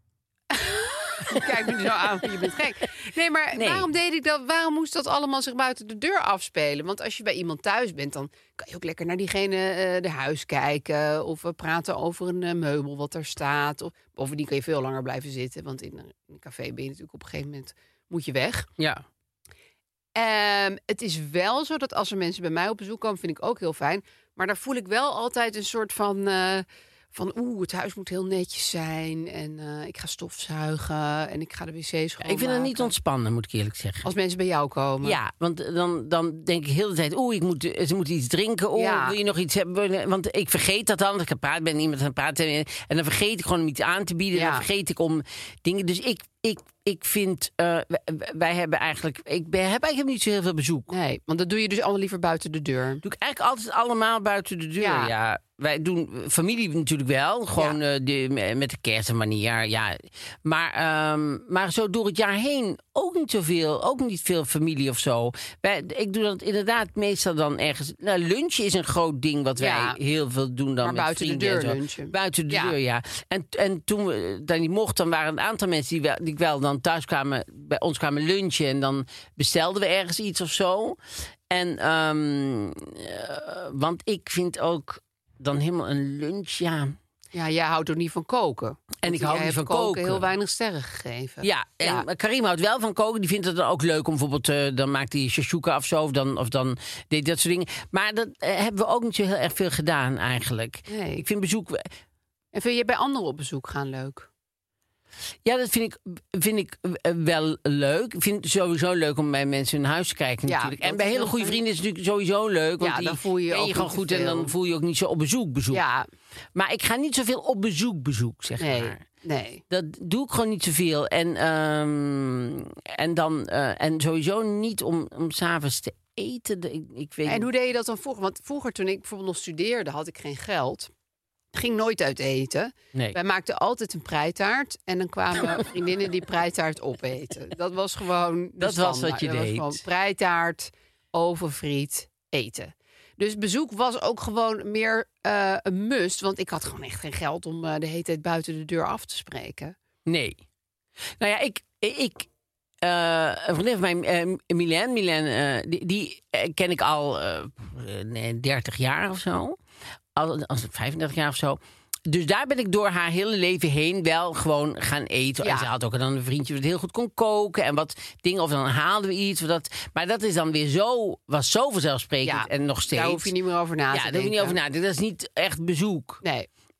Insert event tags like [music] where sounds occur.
[laughs] Kijk me nu nou aan, je bent gek. Nee, maar Nee. waarom deed ik dat? Waarom moest dat allemaal zich buiten de deur afspelen? Want als je bij iemand thuis bent, dan kan je ook lekker naar diegene eh de huis kijken. Of we praten over een eh, meubel wat er staat. Of, bovendien kun je veel langer blijven zitten. Want in een- in een café ben je natuurlijk op een gegeven moment moet je weg. Ja. Ehm, het is wel zo dat als er mensen bij mij op bezoek komen, vind ik ook heel fijn. Maar daar voel ik wel altijd een soort van. eh, van oeh, het huis moet heel netjes zijn. En eh, ik ga stofzuigen. En ik ga de wc's schoonmaken. ik vind het niet ontspannen, moet ik eerlijk zeggen. Als mensen bij jou komen. Ja, want eh, dan, dan denk ik heel de tijd... oeh, ik moet, eh, ze moeten iets drinken. Oeh, Ja. wil je nog iets hebben? Want ik vergeet dat dan. Als ik aan het praten ben, iemand aan het praten... eh, en dan vergeet ik gewoon om iets aan te bieden. Ja. Dan vergeet ik om dingen... Dus ik, ik, ik vind... eh, wij, wij hebben eigenlijk... Ik ben, heb eigenlijk niet zo heel veel bezoek. Nee, want dat doe je dus allemaal liever buiten de deur. Doe ik eigenlijk altijd allemaal buiten de deur. Ja. Ja. Wij doen familie natuurlijk wel. Gewoon eh, de, me- met de kerst en wanneer. Ja. Maar, ehm, maar zo door het jaar heen ook niet zoveel. Ook niet veel familie of zo. Wij, ik doe dat inderdaad meestal dan ergens. Nou, lunchen is een groot ding wat wij Ja. heel veel doen dan Maar met buiten de vrienden en deur zo. lunchen. Buiten de Ja. deur, ja. En, en toen we daar niet mochten, dan waren een aantal mensen die, wel, die wel dan thuis kwamen, bij ons kwamen lunchen. En dan bestelden we ergens iets of zo. En, ehm, eh, want ik vind ook dan helemaal een lunch, ja. Ja, jij houdt ook niet van koken. Want ik jij hou niet hebt van koken. heel weinig sterren gegeven. Ja, en Karim houdt wel van koken. Die vindt het dan ook leuk om bijvoorbeeld... eh, dan maakt hij shashuka of zo. Of dan, of dan deed hij dat soort dingen. Maar dat eh, hebben we ook niet zo heel erg veel gedaan eigenlijk. Nee. Ik vind bezoek... En vind je bij anderen op bezoek gaan leuk? Ja, dat vind ik, vind ik eh, wel leuk. Ik vind het sowieso leuk om bij mensen in huis te kijken Ja, natuurlijk. En dat bij is hele heel goede fijn. vrienden is het natuurlijk sowieso leuk. Want Ja, die dan voel je je ken ook gewoon niet te goed en dan veel. voel je je ook niet zo op bezoek bezoek. Ja, Maar ik ga niet zoveel op bezoek bezoek, zeg nee. maar. Nee. Dat doe ik gewoon niet zoveel. En, ehm, en, dan, eh, en sowieso niet om, om s'avonds te eten. Ik, ik weet En niet. hoe deed je dat dan vroeger? Want vroeger, toen ik bijvoorbeeld nog studeerde, had ik geen geld. ging nooit uit eten. Nee. Wij maakten altijd een preitaart. En dan [laughs] kwamen vriendinnen die preitaart opeten. Dat was gewoon. de Dat was wat standaard. je Dat was deed. gewoon preitaart, overfriet, eten. Dus bezoek was ook gewoon meer eh, een must. Want ik had gewoon echt geen geld om eh, de hele tijd buiten de deur af te spreken. Nee. Nou ja, ik. ik eh, een vriendin van mij, eh Milan, Milan eh, die, die, eh, ken ik al eh, nee, 30 jaar of zo. Al, als 35 jaar of zo. Dus daar ben ik door haar hele leven heen wel gewoon gaan eten. Ja. En ze had ook dan een vriendje dat heel goed kon koken en wat dingen. Of dan haalden we iets. Of dat, maar dat is dan weer zo, was zo vanzelfsprekend en nog steeds. Daar hoef je niet meer over na ja, te daar denken. hoef je niet over na. te denken. Dat is niet echt bezoek. Nee.